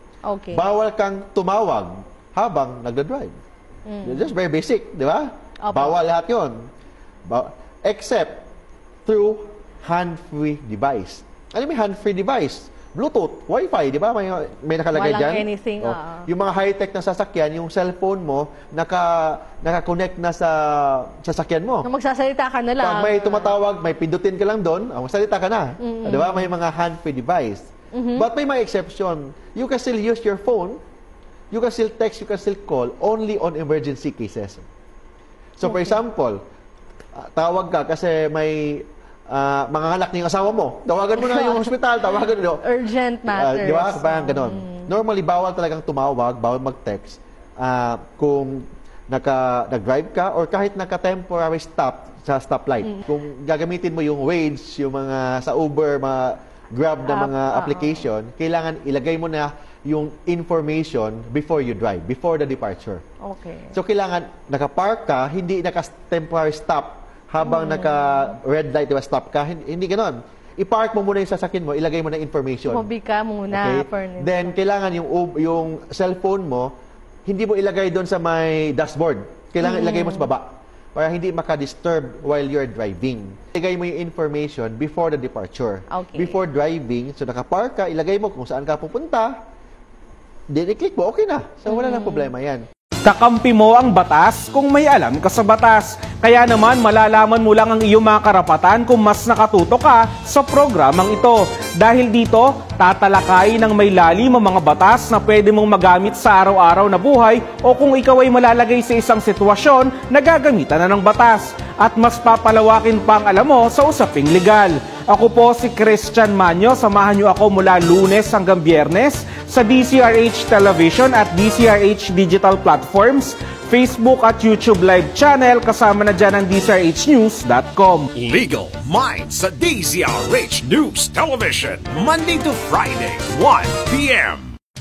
Okay. Bawal kang tumawag habang nagda-drive. Just very basic, di ba? Bawal lahat yun. Ba- except through hand-free device. Ano yung hand-free device? Bluetooth, Wi-Fi, di ba? May, may nakalagay Walang dyan. anything, Oh, oo. Yung mga high-tech na sasakyan, yung cellphone mo, naka, naka-connect na sa sasakyan mo. Na magsasalita ka na lang. Pag may tumatawag, may pindutin ka lang doon, ang salita ka na. Di ba? May mga hand-free device. Mm-hmm. But may mga exception. You can still use your phone, you can still text, you can still call, only on emergency cases. So for example, ah, tawag ka kasi may ah, mga anak ng asawa mo. Tawagan mo na yung hospital, tawagan mo. Urgent Ah, matters. di ba? Parang ganon. Normally, bawal talagang tumawag, bawal mag-text ah, kung naka, nag-drive ka or kahit naka-temporary stop sa stoplight. Kung gagamitin mo yung Waze, yung mga sa Uber, mga Grab na App, mga oo. application, kailangan ilagay mo na yung information before you drive, before the departure. Okay. So kailangan naka-park ka, hindi naka-temporary stop habang naka-red light, diba, stop ka. Hindi, hindi ganon. I-park mo muna yung sasakyan mo, ilagay mo na information. Tumabi ka muna. Okay? Furnace. Then, kailangan yung, ub- yung cellphone mo, hindi mo ilagay doon sa may dashboard. Kailangan ilagay mo sa baba para hindi maka-disturb while you're driving. Ilagay mo yung information before the departure. Okay. Before driving, so naka-park ka, ilagay mo kung saan ka pupunta, then i-click mo, okay na. So, wala nang problema yan. Kakampi mo ang batas kung may alam ka sa batas. Kaya naman malalaman mo lang ang iyong mga karapatan kung mas nakatuto ka sa programang ito. Dahil dito, tatalakayin ng may lalim ang mga batas na pwede mong magamit sa araw-araw na buhay o kung ikaw ay malalagay sa isang sitwasyon na gagamitan na ng batas. At mas papalawakin pa ang alam mo sa usaping legal. Ako po si Christian Manyo. Samahan niyo ako mula lunes hanggang biyernes sa DCRH Television at DCRH Digital Platforms, Facebook at YouTube live channel kasama na dyan ang DCRHnews.com. Legal Minds sa DZRH News Television, Monday to Friday, 1 p.m.